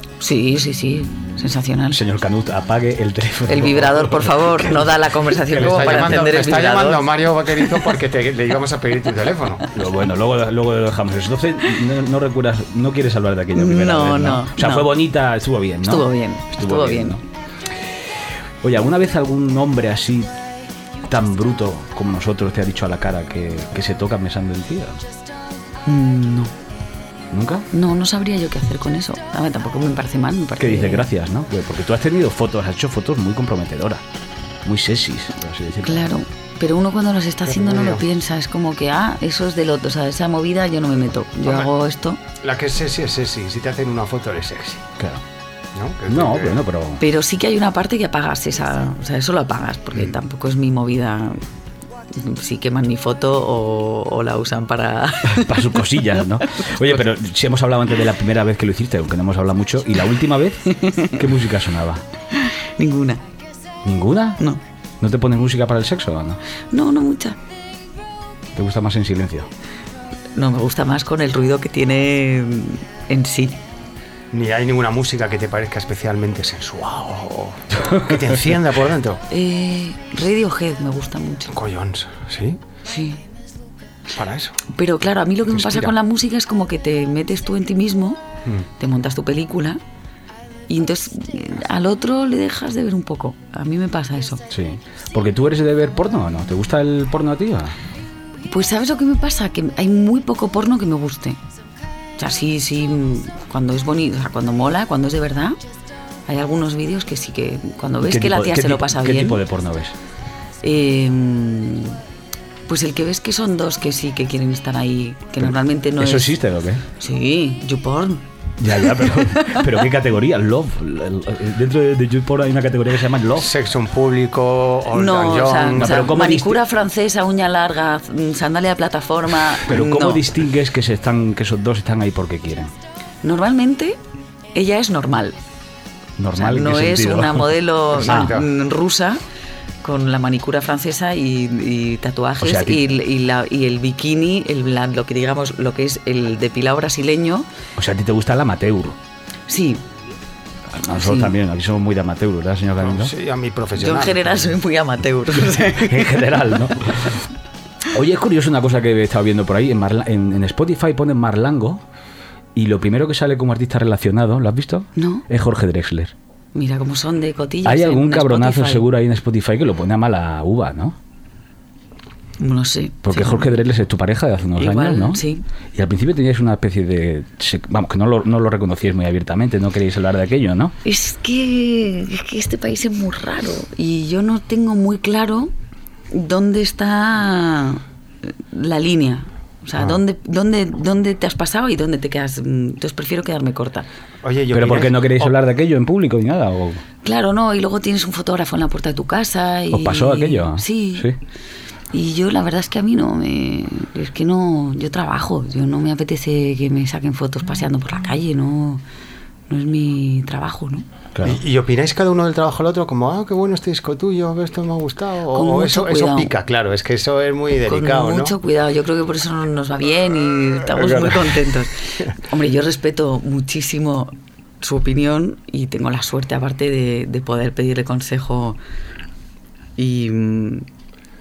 Sí, sí, sí. Sensacional. Señor Canut, apague el teléfono. El vibrador, por favor. No da la Que conversación le como está, para llamando, encender le el está llamando vibrador. Mario Vaquerizo porque te- le íbamos a pedir tu teléfono. Lo bueno, luego, luego lo dejamos. Entonces, no, no recuerdas, no quieres hablar de aquella primera No, vez, no, O sea, no. fue bonita, estuvo bien, ¿no? Estuvo bien, estuvo bien. Oye, ¿alguna vez algún hombre así tan bruto como nosotros te ha dicho a la cara que, que se toca pensando en ti? Mm, No. ¿Nunca? No, no sabría yo qué hacer con eso. A ver, tampoco me parece mal. Me parece Que dices gracias, ¿no? Pues Porque tú has tenido fotos, has hecho fotos muy comprometedoras, muy sexys, por así decirlo. Claro. Pero uno cuando las está haciendo no lo Bienvenido. piensa. Es como que, ah, eso es del otro. O sea, esa movida yo no me meto. Yo Hombre. hago esto. La que es sexy es sexy. Si te hacen una foto eres sexy. Claro. ¿no? Que- No, que- bueno, pero. Pero sí que hay una parte que apagas esa. O sea, eso lo apagas porque tampoco es mi movida. Si queman mi foto o, o la usan para. para sus cosillas, ¿no? Oye, pero si hemos hablado antes de la primera vez que lo hiciste, aunque no hemos hablado mucho, y la última vez, ¿qué música sonaba? Ninguna. ¿Ninguna? No. ¿No te pones música para el sexo o no? No, no mucha. ¿Te gusta más en silencio? No, me gusta más con el ruido que tiene en sí. Ni hay ninguna música que te parezca especialmente sensual o que te encienda por dentro. Eh, Radiohead me gusta mucho. Collons, ¿sí? Sí. Para eso. Pero claro, a mí lo que me pasa Respira. con la música es como que te metes tú en ti mismo, te montas tu película y entonces eh, al otro le dejas de ver un poco. A mí me pasa eso. Sí. Porque tú eres de ver porno o no? ¿Te gusta el porno a ti? o no? Pues ¿sabes lo que me pasa? Que hay muy poco porno que me guste. O sea, sí, sí, mm, cuando es bonito, o sea, cuando mola, cuando es de verdad. Hay algunos vídeos que sí que cuando ves ¿Qué que la tipo- tía qué se lo ti- pasa ¿Qué bien, tipo de porno ves? eh, pues el que ves que son dos que sí que quieren estar ahí, que normalmente no ¿Eso es... existe o qué? Sí, YouPorn. Ya, ya, pero, pero ¿qué categoría? Love. Dentro de, de YouPorn hay una categoría que se llama Love. Sexo en público, Old No, Dan o sea, Young. o sea, pero ¿cómo manicura francesa, uña larga, mm, sandalia de plataforma. Pero ¿cómo no. distingues que, se están, que esos dos están ahí porque quieren? Normalmente ella es normal. O sea, Normal. ¿en no qué es sentido? una modelo Ah. mm, rusa con la manicura francesa y, y tatuajes O sea, a ti- y, l- y la- y el bikini, el, la- lo que digamos, lo que es el depilado brasileño. O sea, a ti te gusta el amateur. Sí, A nosotros Sí. también, aquí somos muy de amateur, ¿verdad, señor Galindo? Sí, a mi Pues yo profesional. en general soy muy amateur. o sea, en general, ¿no? Oye, es curioso una cosa que he estado viendo por ahí. En, Marla- en- en Spotify ponen Marlango y lo primero que sale como artista relacionado, ¿lo has visto? No. Es Jorge Drexler. Mira cómo son de cotillas. Hay en algún cabronazo Spotify. seguro ahí en Spotify que lo pone a mala uva, ¿no? No sé. Porque sí. Jorge Drexler es tu pareja de hace unos Igual, años, ¿no? sí. Y al principio teníais una especie de... se- Vamos, que no lo, no lo reconocíais muy abiertamente, no queríais hablar de aquello, ¿no? Es que, es que este país es muy raro y yo no tengo muy claro dónde está la línea. O Ah. sea, dónde, dónde, dónde te has pasado y dónde te quedas. Mm, Entonces prefiero quedarme corta. Oye, yo Pero ¿por qué no queréis o- hablar de aquello en público ni nada? ¿O Claro, no, y luego tienes un fotógrafo en la puerta de tu casa. Y, ¿Os pasó aquello? Sí. Sí. Y yo la verdad es que a mí no me... Es que no... Yo trabajo, yo no me apetece que me saquen fotos paseando por la calle, no, no es mi trabajo, ¿no? Claro. ¿Y, y opináis cada uno del trabajo al otro? Como, ah, qué bueno este disco tuyo, que esto me ha gustado. Con O mucho eso, eso cuidado. pica, claro, es que eso es muy delicado, con mucho ¿no? Ah, cuidado. Yo creo que por eso no nos va bien y estamos Claro. muy contentos. Hombre, yo respeto muchísimo su opinión y tengo la suerte aparte de, de poder pedirle consejo y mm,